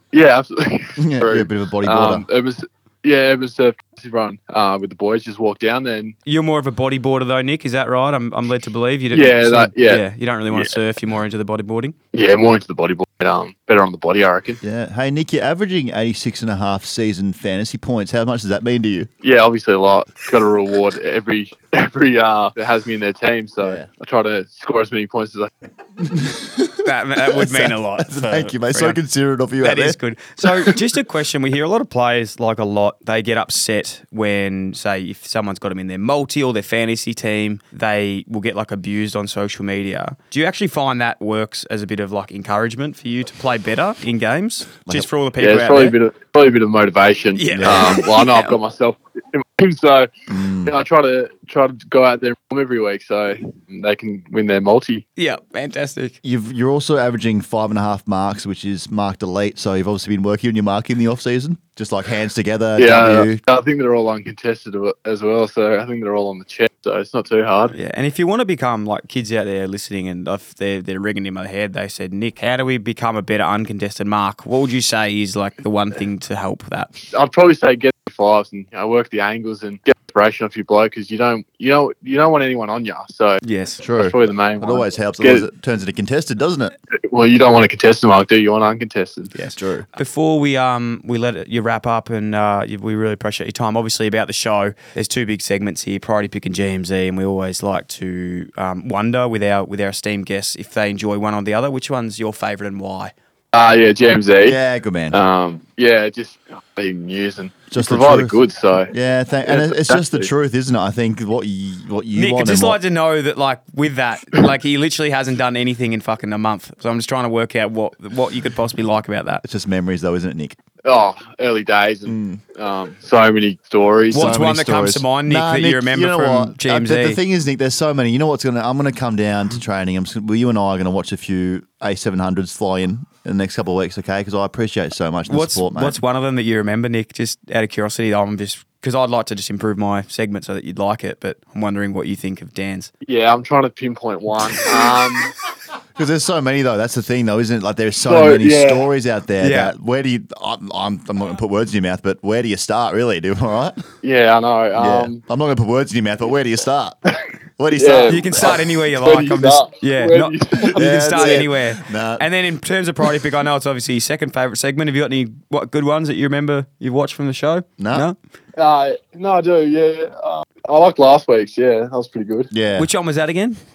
Yeah, absolutely. Yeah, True. you're a bit of a bodybuilder. Um, it was, yeah, it was a run uh, with the boys. Just walk down there. And, You're more of a bodyboarder though, Nick. Is that right? I'm, I'm led to believe you. don't- Yeah, sort of- that- yeah. You don't really want Yeah. to surf. You're more into the bodyboarding. yeah, more into the body, but um, better on the body, I reckon. yeah. Hey Nick, you're averaging 86 and a half season fantasy points. How much does that mean to you? Yeah, obviously a lot. Got to reward every every uh that has me in their team. So Yeah. I try to score as many points as I That, that would mean a lot. Thank you, mate. So considerate of you out That there. is good. So, just a question: We hear a lot of players, like a lot, they get upset when, say, if someone's got them in their multi or their fantasy team, they will get like abused on social media. Do you actually find that works as a bit of like encouragement for you to play better in games, just for all the people Yeah, it's out there? probably a bit of probably a bit of motivation. Yeah. Um, well, I know I've got myself in my team, so Mm. you know, I try to try to go out there and perform every week so they can win their multi. yeah, fantastic. You've, you're also averaging five and a half marks, which is marked elite. So you've obviously been working on your marking in the off season, just like hands together. Yeah, W. I think they're all uncontested as well, so I think they're all on the chest, so it's not too hard. Yeah, and if you want to become like kids out there listening, and if they're they're ringing in my head, they said, Nick, how do we become a better uncontested mark? What would you say is like the one thing to help that? I'd probably say get fives and you know, work the angles and get inspiration off your bloke because you don't you don't you don't want anyone on you. So Yes. True. that's probably the main It one. always helps. Get Otherwise, it turns into contested, doesn't it? Well, you don't want a contested mark, do you? You want uncontested. Yes, true. Before we um we let it- you wrap up and uh, you- we really appreciate your time. Obviously about the show, there's two big segments here: priority pick and GMZ, and we always like to um, wonder with our with our esteemed guests if they enjoy one or the other. Which one's your favourite and why? Ah, yeah, GMZ. Yeah, good man. Um, yeah, just even news and Just just the provide a truth. good. So yeah, thank, and it- it's just the Exactly. truth, isn't it? I think what you what you Nick, want. I'd just and what- like to know that, like, with that, like, he literally hasn't done anything in fucking a month. So I'm just trying to work out what what you could possibly like about that. it's just memories, though, isn't it, Nick? oh, early days and um, so many stories. What's Mm. so one many that comes stories. to mind, Nick, Nah, that you remember know from what? Uh, GMZ? the, the thing is, Nick, there's so many. You know what's gonna? I'm gonna come down to training. I'm. Just, well, you and I are gonna watch a few A700s fly in in the next couple of weeks, okay? Because I appreciate so much the what's support, mate. what's one of them that you remember, Nick? Just out of curiosity, I'm just because I'd like to just improve my segment so that you'd like it, but I'm wondering what you think of Dan's. Yeah, I'm trying to pinpoint one. Um, Because there's so many though. That's the thing though, isn't it? Like there's so, So, many yeah. stories out there. Yeah. That where do you? I'm, I'm, I'm not gonna put words in your mouth, but where do you start? Really? Do all right? yeah, I know. Yeah. Um, I'm not gonna put words in your mouth, but where do you start? Where do you Yeah. start? You can start anywhere you Where like. do I'm you just start? yeah, Where not- do you you- Yeah, can that's start it. anywhere. Nah. And then in terms of priority pick, I know it's obviously your second favorite segment. Have you got any what good ones that you remember you've watched from the show? No. uh, no, I do. Yeah, uh, I liked last week's. Yeah, that was pretty good. Yeah. Which one was that again?